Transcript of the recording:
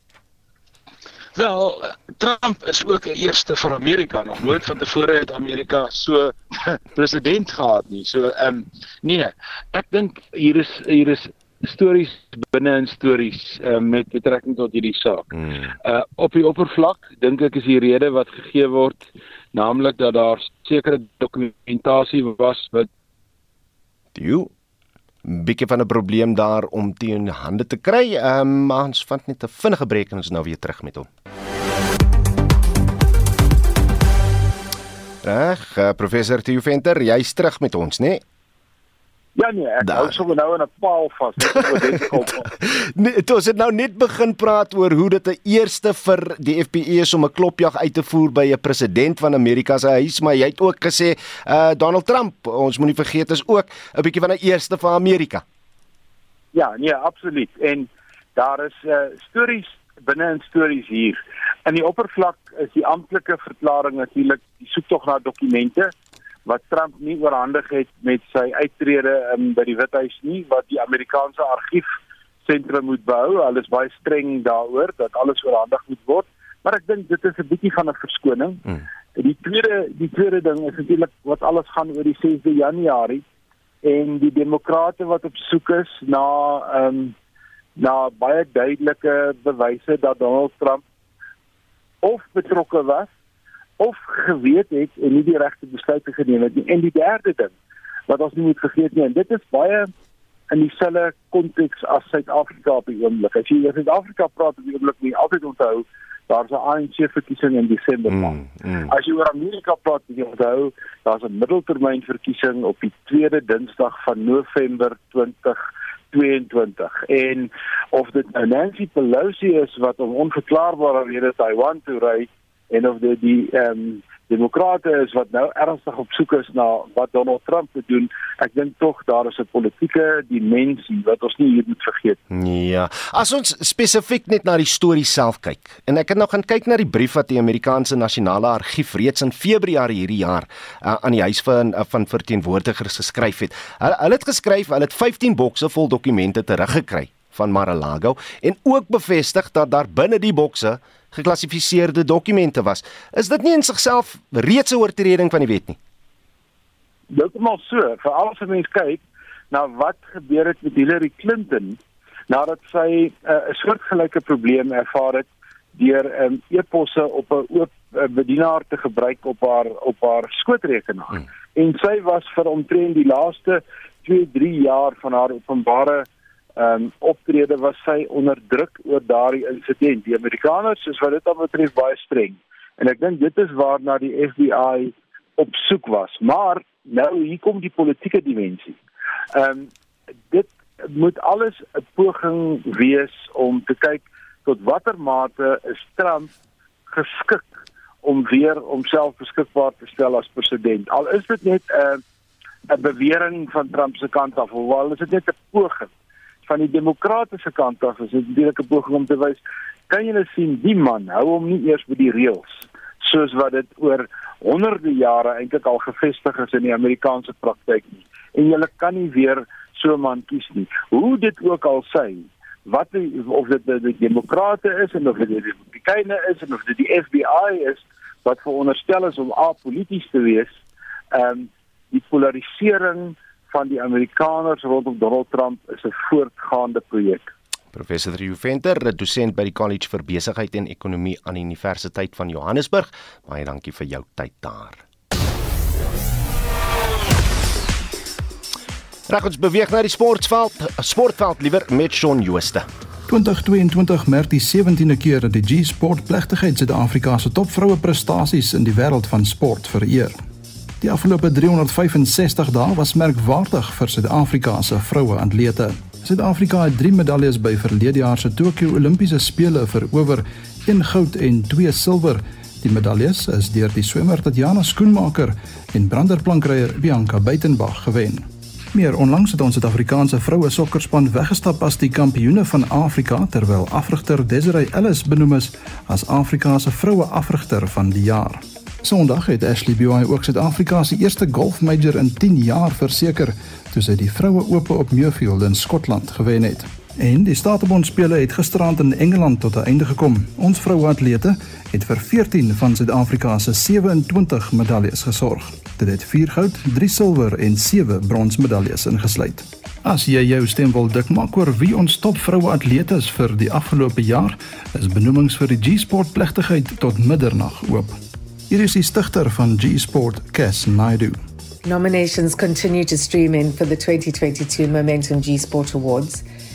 Wel, Trump is ook 'n eerste vir Amerika, nog nooit van tevore het Amerika so president gehad nie. So ehm um, nee, ek dink hier is hier is stories binne in stories uh, met betrekking tot hierdie saak. Hmm. Uh op die oppervlak dink ek is die rede wat gegee word naamlik dat daar sekere dokumentasie was wat die bietjie van 'n probleem daar om teen hande te kry. Ehm um, ons vind net 'n vinnige breek en ons nou weer terug met hom. Reg, uh, professor Theo Venter, jy's terug met ons, né? Nee? Ja nee, ek hou sommer nou in 'n paal vas. Dit kom. nee, toe het nou net begin praat oor hoe dit 'n eerste vir die FBE is om 'n klopjag uit te voer by 'n president van Amerika se huis, maar jy het ook gesê uh Donald Trump, ons moenie vergeet is ook 'n bietjie van 'n eerste vir Amerika. Ja, nee, absoluut. En daar is uh stories binne in stories hier. In die oppervlak is die amptelike verklaring natuurlik die soektog na dokumente wat Trump nie oorhandig het met sy uittrede um, by die Withuis nie wat die Amerikaanse argief sentrum moet behou. Hulle is baie streng daaroor dat alles oorhandig moet word. Maar ek dink dit is 'n bietjie van 'n verskoning. Hmm. Die tweede die tweede ding is natuurlik wat alles gaan oor die 6de Januarie en die demokrate wat op soek is na ehm um, na baie duidelike bewyse dat Donald Trump of betrokke was of geweet het en nie die regte besluite geneem het nie. En die derde ding wat ons nie moet vergeet nie, en dit is baie in dieselfde konteks as Suid-Afrika op die oomblik. As jy oor Suid-Afrika praat op die oomblik, moet jy altyd onthou daar's 'n ANC verkiesing in Desember maand. Mm, mm. As jy oor Amerika praat, moet jy onthou daar's 'n middeltermyn verkiesing op die tweede Dinsdag van November 2022 en of dit nou Nancy Pelosi is wat om onverklaarbare redes Taiwan toe ry en of dit die ehm um, demokrate is wat nou ernstig op soek is na wat Donald Trump te doen. Ek dink tog daar is 'n politieke dimensie wat ons nie hier moet vergeet nie. Ja. As ons spesifiek net na die storie self kyk. En ek het nou gaan kyk na die brief wat die Amerikaanse Nasionale Argief reeds in Februarie hierdie jaar uh, aan die huis van uh, van verteenwoordigers geskryf het. Hulle hulle het geskryf hulle het 15 bokse vol dokumente teruggekry van Mar-a-Lago en ook bevestig dat daar binne die bokse geklassifiseerde dokumente was. Is dit nie in sigself reeds 'n oortreding van die wet nie? Dit is maar so, veral as mense kyk na wat gebeur het met Hillary Clinton nadat sy uh, 'n uh, soortgelyke probleem ervaar het deur 'n um, e-posse op 'n oop uh, bedienaar te gebruik op haar op haar skootrekenaar. Hmm. En sy was vir omtrent die laaste 2-3 jaar van haar openbare ehm um, optrede was sy onder druk oor daardie insident. Die Amerikaners is wat dit betref baie streng. En ek dink dit is waarna die FBI op soek was. Maar nou hier kom die politieke dimensie. Ehm um, dit moet alles 'n poging wees om te kyk tot watter mate is Trump geskik om weer homself beskikbaar te stel as president. Al is dit net 'n uh, 'n bewering van Trump se kant af, hoewel is dit net 'n poging van die demokratiese kant af is dit direk 'n poging om te wys kan nou sien die man hou hom nie eers by die reëls soos wat dit oor honderde jare eintlik al gevestig is in die Amerikaanse praktyk nie. En jy kan nie weer so 'n man kies nie. Hoe dit ook al sê wat die, of dit die demokrate is en of dit die republikeine is en of dit die FBI is wat veronderstel is om apolities te wees ehm um, die polarisering van die Amerikaners rondom Donald Trump is 'n voortgaande projek. Professor Rio Venter, dosent by die College vir Besigheid en Ekonomie aan die Universiteit van Johannesburg, baie dankie vir jou tyd daar. Reg ons beweeg na die sportveld, sportveld liewer met Shaun Jooste. 2022 merk die 17de keer dat die G-sport plegtigheid Suid-Afrika se topvroue prestasies in die wêreld van sport vereer. Die afgelope 365 dae was merkwaardig vir Suid-Afrika se vroue atlete. Suid-Afrika het 3 medaljes by verlede jaar se Tokio Olimpiese spele verower, 1 goud en 2 silwer. Die medaljes is deur die swemmer Tatiana Skoenmaker en branderplankryer Bianca Buitenbach gewen. Meer onlangs het ons Suid-Afrikaanse vroue sokkerspan weggestap as die kampioene van Afrika terwyl afrigter Desiree Ellis benoem is as Afrika se vroue afrigter van die jaar. Sondag het Ashley Buy ook Suid-Afrika se eerste golf major in 10 jaar verseker toe sy die vroue ope op Muirfield in Skotland gewen het. En die Statebond spele het gisterand in Engeland tot 'n einde gekom. Ons vroue atlete het vir 14 van Suid-Afrika se 27 medaljes gesorg. Dit het 4 goud, 3 silwer en 7 brons medaljes ingesluit. As jy jou stem wil dik maak oor wie ons top vroue atlete is vir die afgelope jaar, is benoemings vir die G-sport plegtigheid tot middernag oop. Hier is die stigter van G-Sport, Cass Naidu. Nominations continue to stream in for the 2022 Momentum G-Sport Awards.